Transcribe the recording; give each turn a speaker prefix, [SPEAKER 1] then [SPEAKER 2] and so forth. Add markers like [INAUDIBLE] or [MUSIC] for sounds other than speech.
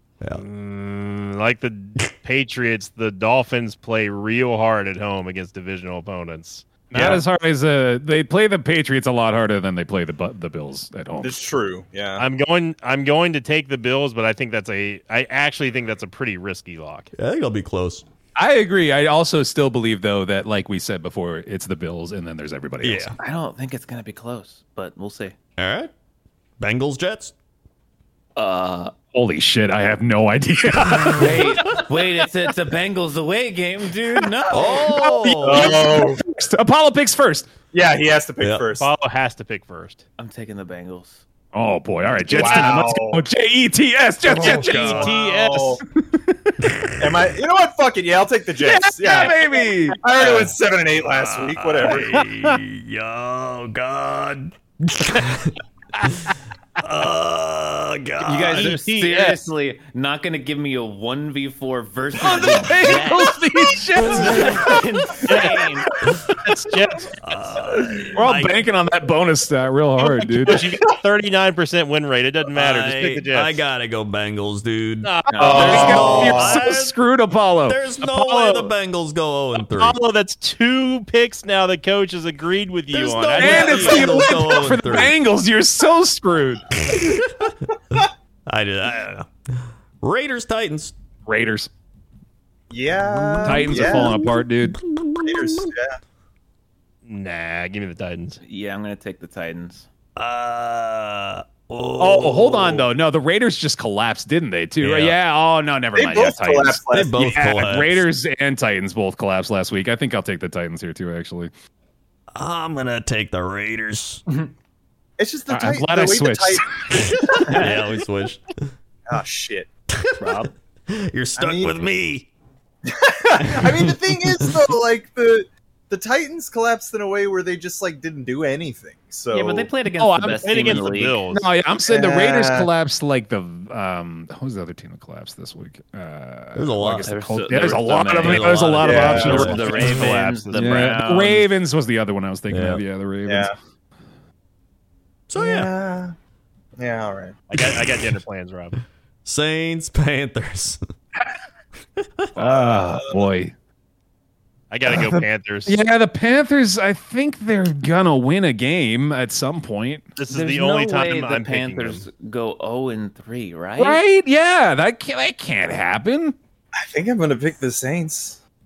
[SPEAKER 1] Mm, like the Patriots, the Dolphins play real hard at home against divisional opponents.
[SPEAKER 2] Not as hard as uh, they play the Patriots a lot harder than they play the Bu- the Bills at
[SPEAKER 3] [LAUGHS]
[SPEAKER 2] home.
[SPEAKER 3] it's true. Yeah,
[SPEAKER 1] I'm going. I'm going to take the Bills, but I think that's a. I actually think that's a pretty risky lock.
[SPEAKER 4] I think I'll be close.
[SPEAKER 2] I agree. I also still believe though that, like we said before, it's the Bills and then there's everybody else.
[SPEAKER 5] I don't think it's gonna be close, but we'll see.
[SPEAKER 4] All right. Bengals, Jets.
[SPEAKER 5] Uh,
[SPEAKER 2] Holy shit! I have no idea.
[SPEAKER 5] [LAUGHS] wait, wait, it's it's a Bengals away game, dude. No,
[SPEAKER 3] [LAUGHS]
[SPEAKER 4] Oh,
[SPEAKER 3] Oh,
[SPEAKER 2] Apollo picks first.
[SPEAKER 3] yeah, he has to pick
[SPEAKER 4] Yeah.
[SPEAKER 3] first.
[SPEAKER 1] Apollo has to pick first.
[SPEAKER 5] I'm taking the Bengals.
[SPEAKER 2] Oh boy! All right, Jets
[SPEAKER 3] Wow. Oh,
[SPEAKER 2] time. Let's go. J E T S. Jets. Jets. Jets.
[SPEAKER 1] God.
[SPEAKER 3] [LAUGHS] Wow. Am I? You know what? Fuck it. Yeah, I'll take the Jets. Yeah,
[SPEAKER 2] yeah, baby.
[SPEAKER 3] I already went seven and eight last week. Whatever.
[SPEAKER 4] oh God. oh God. You
[SPEAKER 5] You guys are
[SPEAKER 1] ETS.
[SPEAKER 5] Uh, seriously not gonna give me a one v four versus
[SPEAKER 2] On the
[SPEAKER 5] the Jets?
[SPEAKER 2] Bengals, these Jets.
[SPEAKER 5] Insane.
[SPEAKER 1] That's Jets.
[SPEAKER 2] We're all
[SPEAKER 4] I-
[SPEAKER 2] banking on that bonus stat real hard, dude.
[SPEAKER 1] But you got thirty nine percent win rate. It doesn't matter. Just pick the Jets.
[SPEAKER 4] I gotta go Bengals, dude.
[SPEAKER 5] Uh,
[SPEAKER 2] Oh,
[SPEAKER 4] Oh,
[SPEAKER 2] you're so screwed, Apollo.
[SPEAKER 4] There's no way
[SPEAKER 1] Apollo.
[SPEAKER 4] the Bengals go 0 3.
[SPEAKER 1] Apollo, that's two picks now. The coach has agreed with you
[SPEAKER 4] There's
[SPEAKER 1] on.
[SPEAKER 4] no
[SPEAKER 1] I-
[SPEAKER 2] And it's the
[SPEAKER 4] Bengals go
[SPEAKER 2] Olympic for the
[SPEAKER 4] 0-3.
[SPEAKER 2] Bengals. You're so screwed.
[SPEAKER 4] I did. I don't know. Raiders, Titans.
[SPEAKER 2] Raiders.
[SPEAKER 3] Yeah,
[SPEAKER 2] Oh, Titans
[SPEAKER 3] yeah.
[SPEAKER 2] are falling apart, dude.
[SPEAKER 3] Raiders, yeah.
[SPEAKER 1] nah, give me the Titans.
[SPEAKER 5] Yeah, I'm gonna take the Titans.
[SPEAKER 4] Uh, oh,
[SPEAKER 2] Oh, hold on though. No, the Raiders just collapsed, didn't they? Too. Yeah.
[SPEAKER 4] Yeah.
[SPEAKER 2] Oh no, never
[SPEAKER 3] They
[SPEAKER 2] mind.
[SPEAKER 3] both
[SPEAKER 2] yeah, Titans.
[SPEAKER 3] collapsed
[SPEAKER 4] They
[SPEAKER 3] last week.
[SPEAKER 4] both
[SPEAKER 2] Yeah,
[SPEAKER 4] collapsed.
[SPEAKER 2] Raiders and Titans both collapsed last week. I think I'll take the Titans here too. Actually,
[SPEAKER 4] I'm gonna take the Raiders.
[SPEAKER 3] It's just the
[SPEAKER 2] I'm
[SPEAKER 3] Titans.
[SPEAKER 2] glad
[SPEAKER 3] the
[SPEAKER 2] I
[SPEAKER 3] way the
[SPEAKER 2] switched.
[SPEAKER 3] Titans-
[SPEAKER 4] yeah, we switched.
[SPEAKER 3] Oh shit. [LAUGHS]
[SPEAKER 5] Rob,
[SPEAKER 4] You're stuck
[SPEAKER 3] mean-
[SPEAKER 4] with me.
[SPEAKER 3] I mean, the thing is though, like the the Titans collapsed in a way where they just like didn't do anything. So
[SPEAKER 5] yeah, but they played against
[SPEAKER 2] Oh,
[SPEAKER 5] the
[SPEAKER 2] I'm
[SPEAKER 5] best
[SPEAKER 1] And
[SPEAKER 5] team in
[SPEAKER 1] against
[SPEAKER 5] the
[SPEAKER 1] the
[SPEAKER 5] league.
[SPEAKER 1] Bills.
[SPEAKER 2] no, yeah, I'm saying the Raiders
[SPEAKER 3] Yeah.
[SPEAKER 2] collapsed like the um. Who's the other team that collapsed this week? Uh,
[SPEAKER 4] There's a
[SPEAKER 2] well, I
[SPEAKER 4] lot.
[SPEAKER 2] guess the
[SPEAKER 5] There's
[SPEAKER 2] Colts-
[SPEAKER 5] so-
[SPEAKER 2] yeah, there's
[SPEAKER 5] there
[SPEAKER 2] a
[SPEAKER 5] were
[SPEAKER 2] lot
[SPEAKER 5] so
[SPEAKER 2] of
[SPEAKER 5] many.
[SPEAKER 2] there's a lot of
[SPEAKER 3] Yeah.
[SPEAKER 2] options.
[SPEAKER 3] There
[SPEAKER 5] The,
[SPEAKER 3] were-
[SPEAKER 5] Ravens, the
[SPEAKER 2] Yeah,
[SPEAKER 5] Browns.
[SPEAKER 2] Ravens was the other one I was thinking
[SPEAKER 4] Yeah.
[SPEAKER 2] of. Yeah, the Ravens.
[SPEAKER 3] yeah,
[SPEAKER 4] So yeah,
[SPEAKER 3] yeah, yeah. All right.
[SPEAKER 1] I got I got dinner plans, Rob.
[SPEAKER 4] Saints, Panthers. [LAUGHS]
[SPEAKER 2] Ah, boy.
[SPEAKER 1] I gotta go Panthers.
[SPEAKER 2] Yeah, the Panthers. I think they're gonna win a game at some point,
[SPEAKER 1] This is
[SPEAKER 5] There's
[SPEAKER 1] the only
[SPEAKER 5] no way
[SPEAKER 1] time
[SPEAKER 5] the
[SPEAKER 1] I'm picking them.
[SPEAKER 5] Panthers go 0 and 3, right?
[SPEAKER 2] right? Yeah, that can't, that can't happen.
[SPEAKER 3] I think I'm gonna pick the Saints.